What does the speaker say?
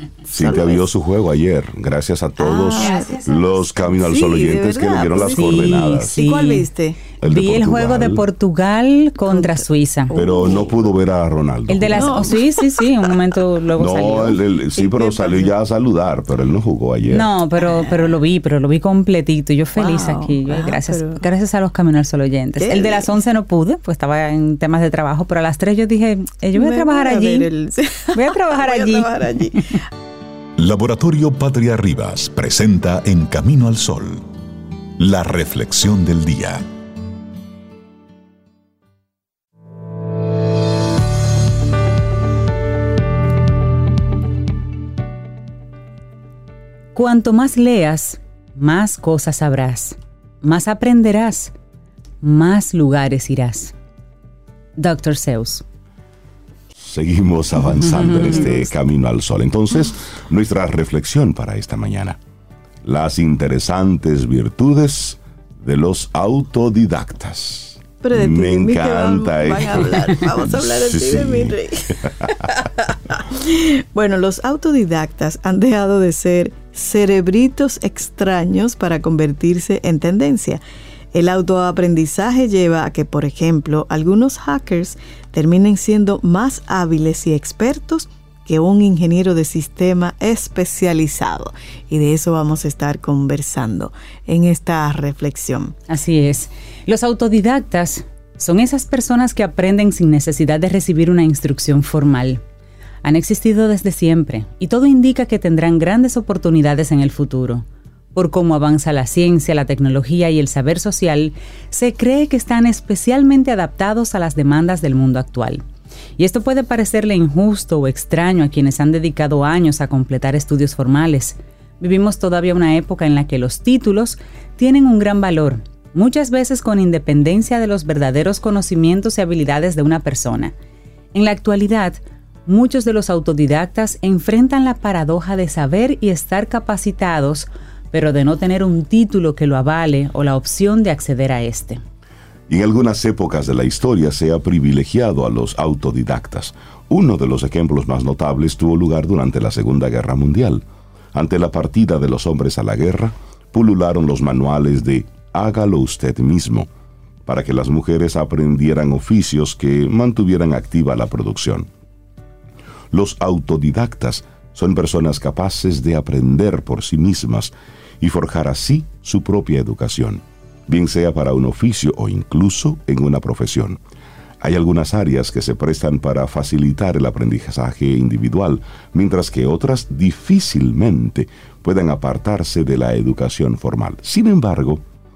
Cintia vio su juego ayer, gracias a todos Ah, los Camino al Sí, Sol oyentes que le dieron las sí. coordenadas. Sí. ¿Y cuál viste? El Vi el juego de Portugal contra Suiza. Pero no pudo ver a Ronaldo. El de las... No. oh, sí, sí, sí, un momento luego No, salió. el- el- sí, ¿Y pero salió ya a saludar, pero él no jugó ayer. No, pero, pero lo vi, pero lo vi completito. Yo feliz Wow. aquí. Yo, Ah, gracias, pero- gracias a los Camino al Sol oyentes. El de las bien. 11 no pude, pues estaba en temas de trabajo, pero a las 3 yo dije, eh, yo voy a Me trabajar voy a allí. ver el- Voy a trabajar Voy a allí. Allí. Laboratorio Patria Rivas presenta En Camino al Sol, la reflexión del día. Cuanto más leas, más cosas sabrás, más aprenderás, más lugares irás. Dr. Seuss. Seguimos avanzando en este camino al sol. Entonces, nuestra reflexión para esta mañana. Las interesantes virtudes de los autodidactas. Pero de Me encanta van, van esto. a hablar. Vamos a hablar de Sí, ti, de mí, rey. bueno, los autodidactas han dejado de ser cerebritos extraños para convertirse en tendencia. El autoaprendizaje lleva a que, por ejemplo, algunos hackers terminen siendo más hábiles y expertos que un ingeniero de sistema especializado. Y de eso vamos a estar conversando en esta reflexión. Así es. Los autodidactas son esas personas que aprenden sin necesidad de recibir una instrucción formal. Han existido desde siempre y todo indica que tendrán grandes oportunidades en el futuro. Por cómo avanza la ciencia, la tecnología y el saber social, se cree que están especialmente adaptados a las demandas del mundo actual. Y esto puede parecerle injusto o extraño a quienes han dedicado años a completar estudios formales. Vivimos todavía una época en la que los títulos tienen un gran valor, muchas veces con independencia de los verdaderos conocimientos y habilidades de una persona. En la actualidad, muchos de los autodidactas enfrentan la paradoja de saber y estar capacitados, pero de no tener un título que lo avale o la opción de acceder a este. En algunas épocas de la historia se ha privilegiado a los autodidactas. Uno de los ejemplos más notables tuvo lugar durante la Segunda Guerra Mundial. Ante la partida de los hombres a la guerra, pulularon los manuales de hágalo usted mismo, para que las mujeres aprendieran oficios que mantuvieran activa la producción. Los autodidactas son personas capaces de aprender por sí mismas y forjar así su propia educación, bien sea para un oficio o incluso en una profesión. Hay algunas áreas que se prestan para facilitar el aprendizaje individual, mientras que otras difícilmente pueden apartarse de la educación formal. Sin embargo,